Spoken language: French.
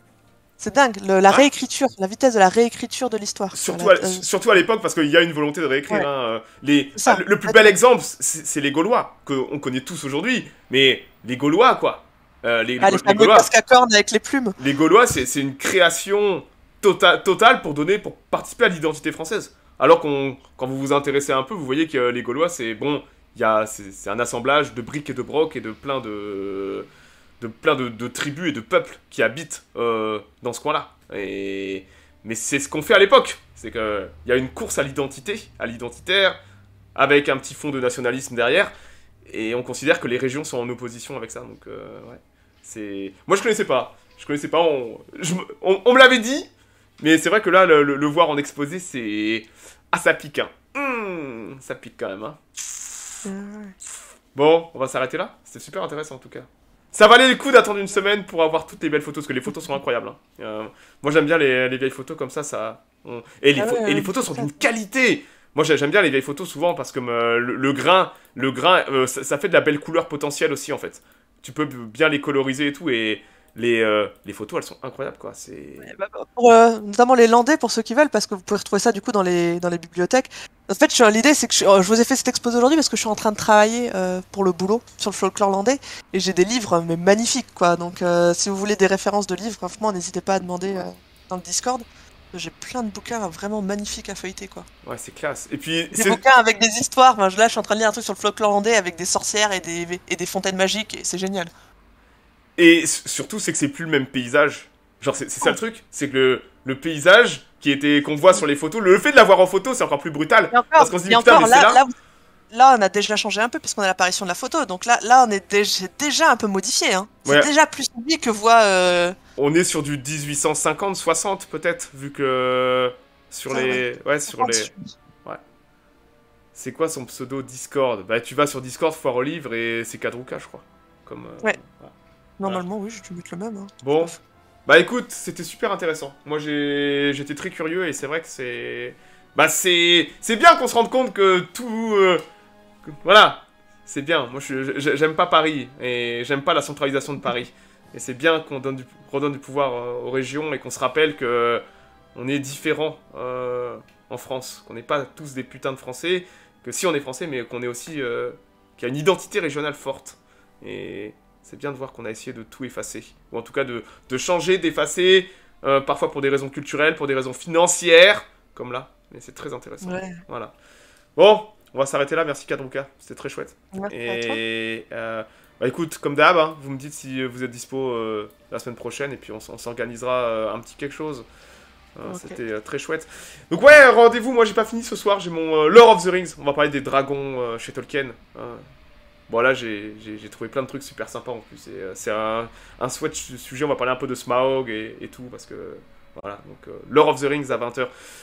C'est dingue, la réécriture, la vitesse de la réécriture de l'histoire. Surtout, à, surtout à l'époque, parce qu'il y a une volonté de réécrire. Hein, les, le, plus bel exemple, c'est les Gaulois, qu'on connaît tous aujourd'hui, mais les Gaulois, quoi. Euh, les, ah, les, les, Gaulois, avec les plumes. Les Gaulois, c'est une création tota-, totale pour donner, pour participer à l'identité française. Alors qu'on, quand vous vous intéressez un peu, vous voyez que les Gaulois, c'est bon, c'est un assemblage de briques et de brocs et de plein de de plein de, tribus et de peuples qui habitent euh, dans ce coin-là. Et... Mais c'est ce qu'on fait à l'époque. C'est qu'il y a une course à l'identité, à l'identitaire, avec un petit fond de nationalisme derrière. Et on considère que les régions sont en opposition avec ça. Donc, euh, ouais. C'est... Moi, je connaissais pas. Je connaissais pas. On, on, me l'avait dit. Mais c'est vrai que là, le, voir en exposé, c'est. Ah, ça pique, hein. Mmh, ça pique quand même, hein. Bon, on va s'arrêter là. C'était super intéressant en tout cas. ça valait le coup d'attendre une semaine pour avoir toutes les belles photos, parce que les photos sont incroyables. hein. Euh, moi, j'aime bien les, les vieilles photos comme ça. ça on- et, les Ah pho- ouais, et les ouais, photos sont d'une qualité. Moi, j'ai- j'aime bien les vieilles photos souvent parce que le, le grain, le grain euh, ça, ça fait de la belle couleur potentielle aussi, en fait. Tu peux bien les coloriser et tout. Et les, euh, les photos, elles sont incroyables, quoi. C'est. Bah, Pour, euh, notamment les landais pour ceux qui veulent, parce que vous pouvez retrouver ça du coup dans les, dans les bibliothèques. En fait, l'idée c'est que je, euh, je vous ai fait cet exposé aujourd'hui parce que je suis en train de travailler euh, pour le boulot sur le folklore landais et j'ai des livres mais magnifiques quoi. Donc euh, si vous voulez des références de livres, franchement, n'hésitez pas à demander dans le Discord. J'ai plein de bouquins vraiment magnifiques à feuilleter quoi. Ouais, c'est classe. Et puis, Des bouquins avec des histoires. Là, je suis en train de lire un truc sur le folklore landais avec des sorcières et des, et des fontaines magiques et c'est génial. Et surtout, c'est que c'est plus le même paysage. Genre, c'est ça le truc. C'est que le, le paysage qui était qu'on voit sur les photos, le fait de l'avoir en photo, c'est encore plus brutal. Encore, Parce qu'on se dit, putain, mais là, là. on a déjà changé un peu puisqu'on a l'apparition de la photo. Donc là, là, on est déjà, un peu modifié. Hein. C'est Ouais. déjà plus suivi que voit. euh, On est sur du 1850, 60 peut-être, vu que sur Ça, les, ouais, sur les. C'est quoi son pseudo Discord? Bah, tu vas sur Discord, foire au livre et c'est Kadruka, je crois. Comme. euh, Ouais. Normalement, oui, je vais mettre le même. hein. Bon, bah écoute, c'était super intéressant. Moi j'ai j'étais très curieux et c'est vrai que c'est bah c'est c'est bien qu'on se rende compte que tout euh, voilà, c'est bien. Moi j'aime pas Paris et j'aime pas la centralisation de Paris. Et c'est bien qu'on donne du redonne du pouvoir euh, aux régions et qu'on se rappelle que on est différents euh, en France, qu'on n'est pas tous des putains de Français, que si on est français mais qu'on est aussi euh, qu'il y a une identité régionale forte. Et c'est bien de voir qu'on a essayé de tout effacer. Ou en tout cas de, de changer, d'effacer, euh, parfois pour des raisons culturelles, pour des raisons financières, comme là. Mais c'est très intéressant. Ouais. Voilà. Bon, on va s'arrêter là. Merci Kadruka, c'était très chouette. Merci à toi. Et euh, bah écoute, comme d'hab, hein, vous me dites si vous êtes dispo euh, la semaine prochaine et puis on, s'organisera euh, un petit quelque chose. Euh, Ok. C'était euh, très chouette. Donc ouais, rendez-vous. Moi, j'ai pas fini ce soir. J'ai mon Lord of the Rings. On va parler des dragons chez Tolkien. Euh, bon là, j'ai trouvé plein de trucs super sympas en plus. C'est un, un souhait sujet. On va parler un peu de Smaug et, et tout parce que voilà. Donc Lord of the Rings à 20h.